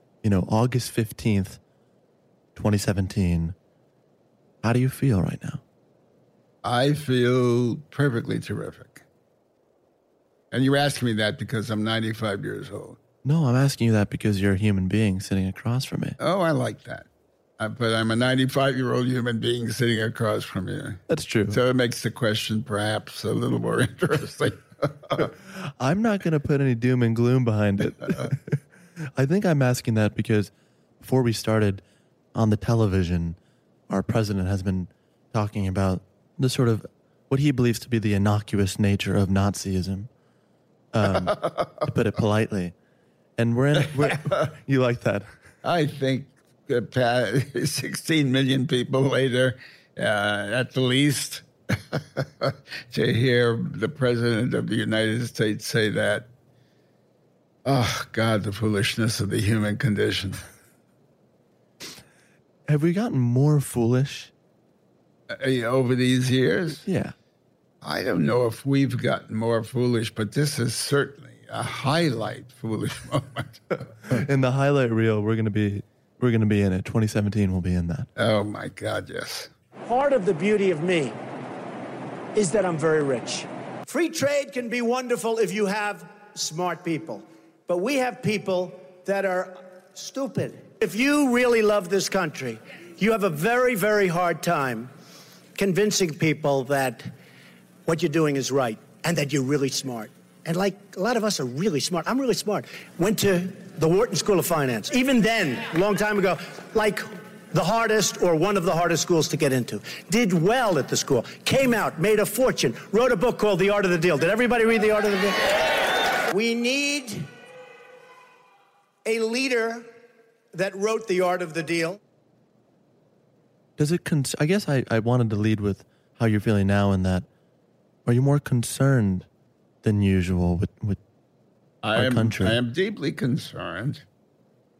you know, August 15th, 2017. How do you feel right now? I feel perfectly terrific. And you asked me that because I'm 95 years old. No, I'm asking you that because you're a human being sitting across from me. Oh, I like that. But I'm a 95 year old human being sitting across from you. That's true. So it makes the question perhaps a little more interesting. I'm not going to put any doom and gloom behind it. I think I'm asking that because before we started on the television, our president has been talking about the sort of what he believes to be the innocuous nature of Nazism. um, to put it politely. And we're in. We're, you like that? I think 16 million people later, uh, at the least, to hear the president of the United States say that. Oh, God, the foolishness of the human condition. Have we gotten more foolish? Uh, over these years? Yeah. I don't know if we've gotten more foolish, but this is certainly a highlight foolish moment. in the highlight reel, we're gonna be we're gonna be in it. 2017 will be in that. Oh my God, yes. Part of the beauty of me is that I'm very rich. Free trade can be wonderful if you have smart people, but we have people that are stupid. If you really love this country, you have a very, very hard time convincing people that what you're doing is right and that you're really smart. And like a lot of us are really smart. I'm really smart. Went to the Wharton School of Finance. Even then, a long time ago, like the hardest or one of the hardest schools to get into. Did well at the school. Came out, made a fortune, wrote a book called The Art of the Deal. Did everybody read The Art of the Deal? We need a leader that wrote The Art of the Deal. Does it? Con- I guess I, I wanted to lead with how you're feeling now, and that are you more concerned than usual with with I our am, country? I am deeply concerned,